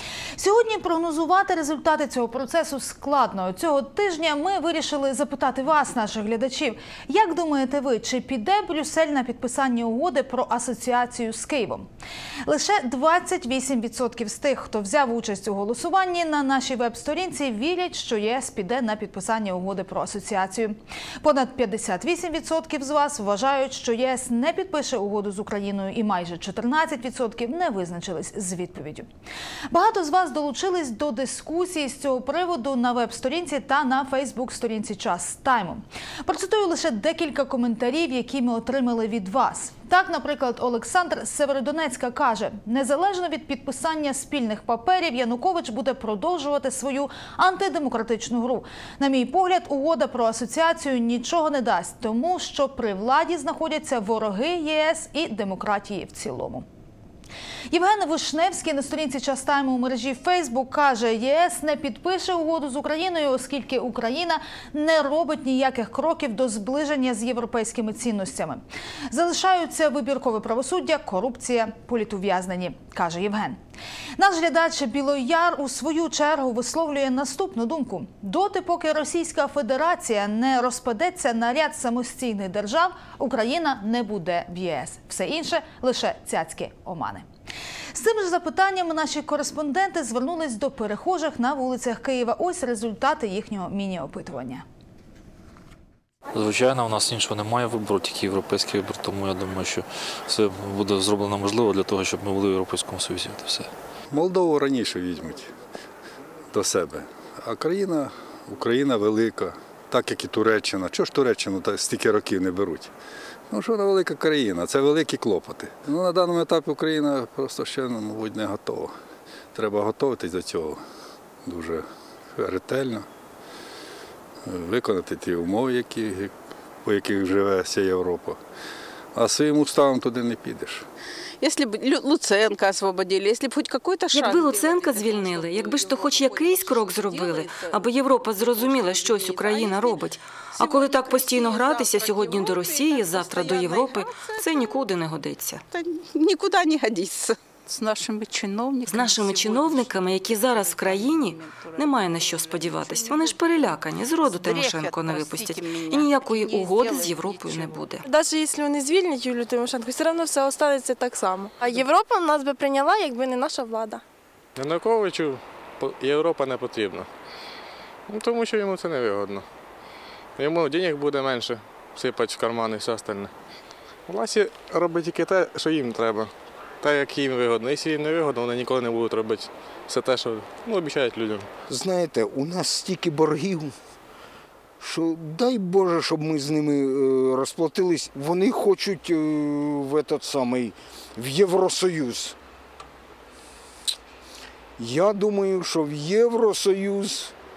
Сьогодні прогнозувати результати цього процесу складно. Цього тижня ми вирішили запитати вас, наших глядачів, як думаєте ви, чи піде Брюссель на підписання угоди про асоціацію з Києвом? Лише 28% з тих, хто взяв участь у голосуванні на нашій веб-сторінці, вірять, що ЄС піде на підписання угоди про асоціацію. Понад 58% з вас вважають, що ЄС не підпише угоду з Україною, і майже 14% не визначились з відповіддю. Багато з вас долучились до дискусії з цього приводу на веб-сторінці та на Фейсбук-сторінці Час Тайму. Процитую лише декілька коментарів, які ми отримали від вас. Так, наприклад, Олександр Северодонецька каже: незалежно від підписання спільних паперів, Янукович буде продовжувати свою антидемократичну гру. На мій погляд, угода про асоціацію нічого не дасть, тому що при владі знаходяться вороги ЄС і демократії в цілому. Євген Вишневський на сторінці Частайму у мережі Фейсбук каже, ЄС не підпише угоду з Україною, оскільки Україна не робить ніяких кроків до зближення з європейськими цінностями. Залишаються вибіркове правосуддя, корупція, політув'язнені, каже Євген. Наш глядач Білояр у свою чергу висловлює наступну думку: доти, поки Російська Федерація не розпадеться на ряд самостійних держав, Україна не буде в ЄС. Все інше лише цяцькі омани. З цим ж запитанням наші кореспонденти звернулись до перехожих на вулицях Києва. Ось результати їхнього міні-опитування. Звичайно, у нас іншого немає вибору, тільки європейський вибір, тому я думаю, що все буде зроблено можливо для того, щоб ми були в Європейському Союзі. Це все. Молдову раніше візьмуть до себе. А країна, Україна велика, так як і Туреччина. Чого ж Туреччину та стільки років не беруть? Ну, що вона велика країна, це великі клопоти. Ну, на даному етапі Україна просто ще, ну, мабуть, не готова. Треба готуватись до цього дуже ретельно, виконати ті умови, які, по яких живе вся Європа а своїм уставом туди не підеш. Якщо б Луценка освободили, якщо б хоч якийсь шанс. Якби Луценка звільнили, якби ж то ну, хоч якийсь крок зробили, аби Європа ну, зрозуміла, щось Україна робить. А коли так постійно гратися сьогодні до Росії, завтра до Європи, це нікуди не годиться. Та нікуди не годиться. С нашими чиновниками. З нашими чиновниками, які зараз в країні, немає на що сподіватись. Вони ж перелякані. Зроду Тимошенко не випустять. І ніякої угоди з Європою не буде. Навіть якщо вони звільнять Юлію Тимошенко, все одно все останеться так само. А Європа нас би прийняла, якби не наша влада. Януковичу Європа не потрібна. Ну, тому що йому це не вигодно. Йому денег буде менше, сипать в кармани і все остальне. Власі робить тільки те, що їм треба. Те, як їм вигодно. Якщо їм не вигодно, вони ніколи не будуть робити все те, що ну, обіцяють людям. Знаєте, у нас стільки боргів, що дай Боже, щоб ми з ними е, розплатились. Вони хочуть е, в этот самий в Євросоюз. Я думаю, що в Євросоюз